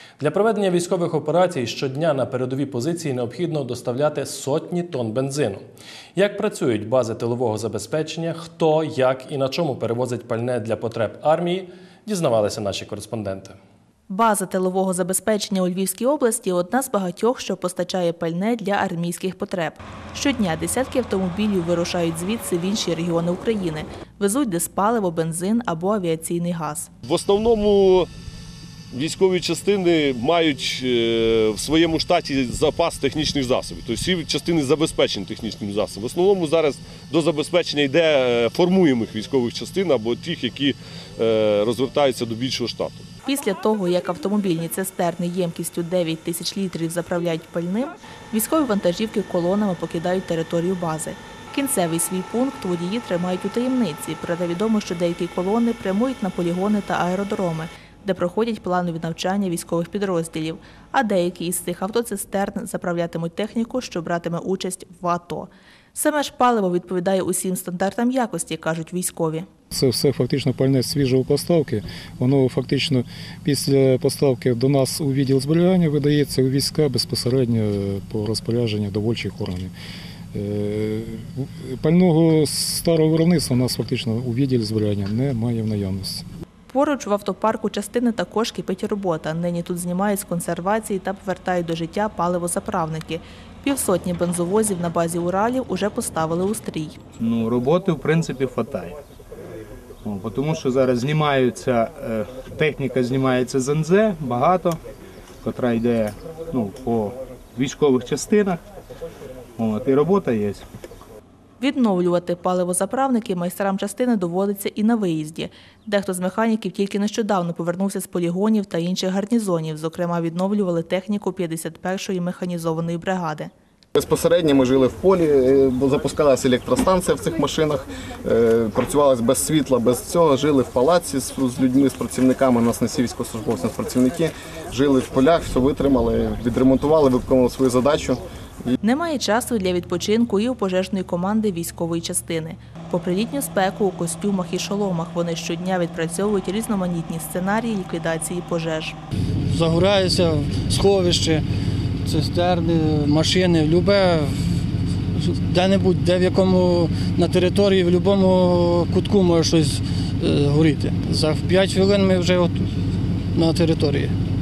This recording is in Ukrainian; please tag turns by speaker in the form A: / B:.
A: Для проведення військових операцій щодня на передові позиції необхідно доставляти сотні тонн бензину. Як працюють бази тилового забезпечення, хто, як і на чому перевозить пальне для потреб армії, дізнавалися наші кореспонденти.
B: База тилового забезпечення у Львівській області одна з багатьох, що постачає пальне для армійських потреб. Щодня десятки автомобілів вирушають звідси в інші регіони України, везуть диспаливо, бензин або авіаційний газ.
C: В основному військові частини мають е, в своєму штаті запас технічних засобів. Тобто всі частини забезпечені технічним засобом. В основному зараз до забезпечення йде е, формуємих військових частин або тих, які е, розвертаються до більшого штату.
B: Після того, як автомобільні цистерни ємкістю 9 тисяч літрів заправляють пальним, військові вантажівки колонами покидають територію бази. Кінцевий свій пункт водії тримають у таємниці, проте відомо, що деякі колони прямують на полігони та аеродроми, де проходять планові навчання військових підрозділів, а деякі із цих автоцистерн заправлятимуть техніку, що братиме участь в АТО. Саме ж паливо відповідає усім стандартам якості, кажуть військові.
D: Це все фактично пальне свіжої поставки. Воно фактично після поставки до нас у відділ зберігання видається у війська безпосередньо по розпорядженню довольчих органів. Е, Пального старого виробництва у нас фактично у відділі зберігання немає в наявності.
B: Поруч в автопарку частини також кипить робота. Нині тут знімають з консервації та повертають до життя паливозаправники. Півсотні бензовозів на базі Уралів уже поставили у стрій.
E: Ну, роботи, в принципі, хватає. Тому що зараз знімаються, е, техніка знімається з НЗ, багато, котра йде ну, по військових частинах. От, і робота є.
B: Відновлювати паливозаправники майстрам частини доводиться і на виїзді. Дехто з механіків тільки нещодавно повернувся з полігонів та інших гарнізонів. Зокрема, відновлювали техніку 51-ї механізованої бригади.
F: Безпосередньо ми жили в полі, е, бо запускалася електростанція в цих машинах, е, працювали без світла, без цього, жили в палаці з людьми, з працівниками, у нас не всі військовослужбовці, працівники, жили в полях, все витримали, відремонтували, виконали свою задачу.
B: Немає часу для відпочинку і у пожежної команди військової частини. Попри літню спеку у костюмах і шоломах вони щодня відпрацьовують різноманітні сценарії ліквідації пожеж.
G: загорається сховище, цистерни, машини, любе, де-небудь, де в якому на території, в будь-якому кутку може щось е, горіти. За 5 хвилин ми вже от на території.